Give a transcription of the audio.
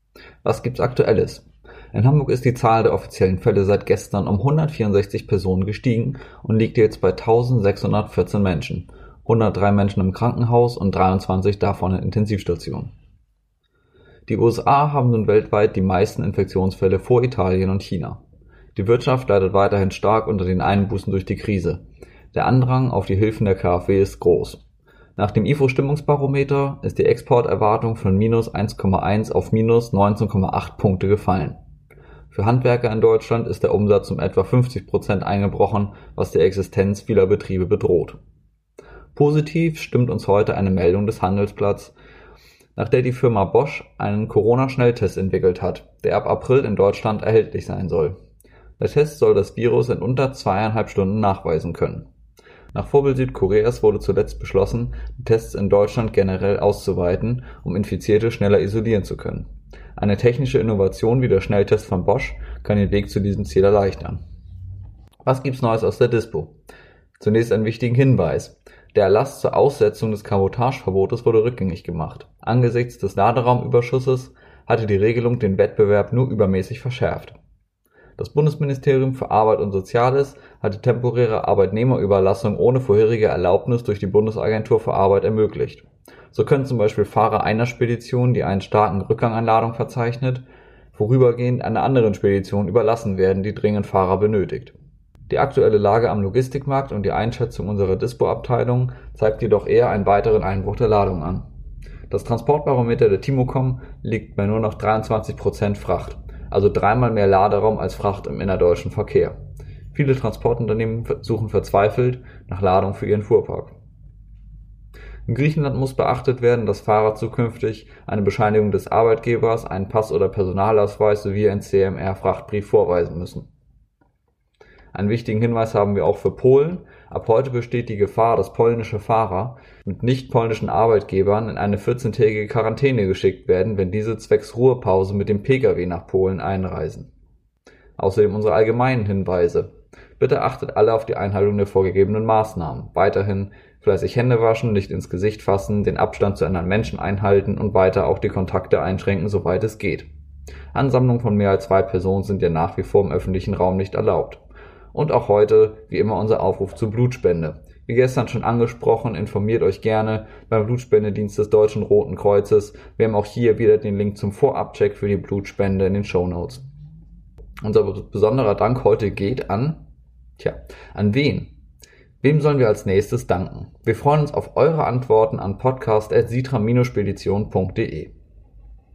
Was gibt's aktuelles? In Hamburg ist die Zahl der offiziellen Fälle seit gestern um 164 Personen gestiegen und liegt jetzt bei 1614 Menschen. 103 Menschen im Krankenhaus und 23 davon in Intensivstationen. Die USA haben nun weltweit die meisten Infektionsfälle vor Italien und China. Die Wirtschaft leidet weiterhin stark unter den Einbußen durch die Krise. Der Andrang auf die Hilfen der KfW ist groß. Nach dem IFO-Stimmungsbarometer ist die Exporterwartung von minus 1,1 auf minus 19,8 Punkte gefallen. Für Handwerker in Deutschland ist der Umsatz um etwa 50 Prozent eingebrochen, was die Existenz vieler Betriebe bedroht. Positiv stimmt uns heute eine Meldung des Handelsblatts, nach der die Firma Bosch einen Corona-Schnelltest entwickelt hat, der ab April in Deutschland erhältlich sein soll. Der Test soll das Virus in unter zweieinhalb Stunden nachweisen können. Nach Vorbild Südkoreas wurde zuletzt beschlossen, die Tests in Deutschland generell auszuweiten, um Infizierte schneller isolieren zu können. Eine technische Innovation wie der Schnelltest von Bosch kann den Weg zu diesem Ziel erleichtern. Was gibt's Neues aus der Dispo? Zunächst einen wichtigen Hinweis. Der Erlass zur Aussetzung des Kabotageverbotes wurde rückgängig gemacht. Angesichts des Laderaumüberschusses hatte die Regelung den Wettbewerb nur übermäßig verschärft. Das Bundesministerium für Arbeit und Soziales hat die temporäre Arbeitnehmerüberlassung ohne vorherige Erlaubnis durch die Bundesagentur für Arbeit ermöglicht. So können zum Beispiel Fahrer einer Spedition, die einen starken Rückgang an Ladung verzeichnet, vorübergehend einer anderen Spedition überlassen werden, die dringend Fahrer benötigt. Die aktuelle Lage am Logistikmarkt und die Einschätzung unserer Dispo-Abteilung zeigt jedoch eher einen weiteren Einbruch der Ladung an. Das Transportbarometer der Timocom liegt bei nur noch 23% Fracht also dreimal mehr Laderaum als Fracht im innerdeutschen Verkehr. Viele Transportunternehmen suchen verzweifelt nach Ladung für ihren Fuhrpark. In Griechenland muss beachtet werden, dass Fahrer zukünftig eine Bescheinigung des Arbeitgebers, einen Pass oder Personalausweis sowie ein CMR-Frachtbrief vorweisen müssen. Einen wichtigen Hinweis haben wir auch für Polen. Ab heute besteht die Gefahr, dass polnische Fahrer mit nicht polnischen Arbeitgebern in eine 14-tägige Quarantäne geschickt werden, wenn diese zwecks Ruhepause mit dem Pkw nach Polen einreisen. Außerdem unsere allgemeinen Hinweise. Bitte achtet alle auf die Einhaltung der vorgegebenen Maßnahmen. Weiterhin fleißig Hände waschen, nicht ins Gesicht fassen, den Abstand zu anderen Menschen einhalten und weiter auch die Kontakte einschränken, soweit es geht. Ansammlungen von mehr als zwei Personen sind ja nach wie vor im öffentlichen Raum nicht erlaubt. Und auch heute, wie immer, unser Aufruf zur Blutspende. Wie gestern schon angesprochen, informiert euch gerne beim Blutspendedienst des Deutschen Roten Kreuzes. Wir haben auch hier wieder den Link zum Vorabcheck für die Blutspende in den Show Notes. Unser besonderer Dank heute geht an, tja, an wen? Wem sollen wir als nächstes danken? Wir freuen uns auf eure Antworten an podcast.sitra-spedition.de.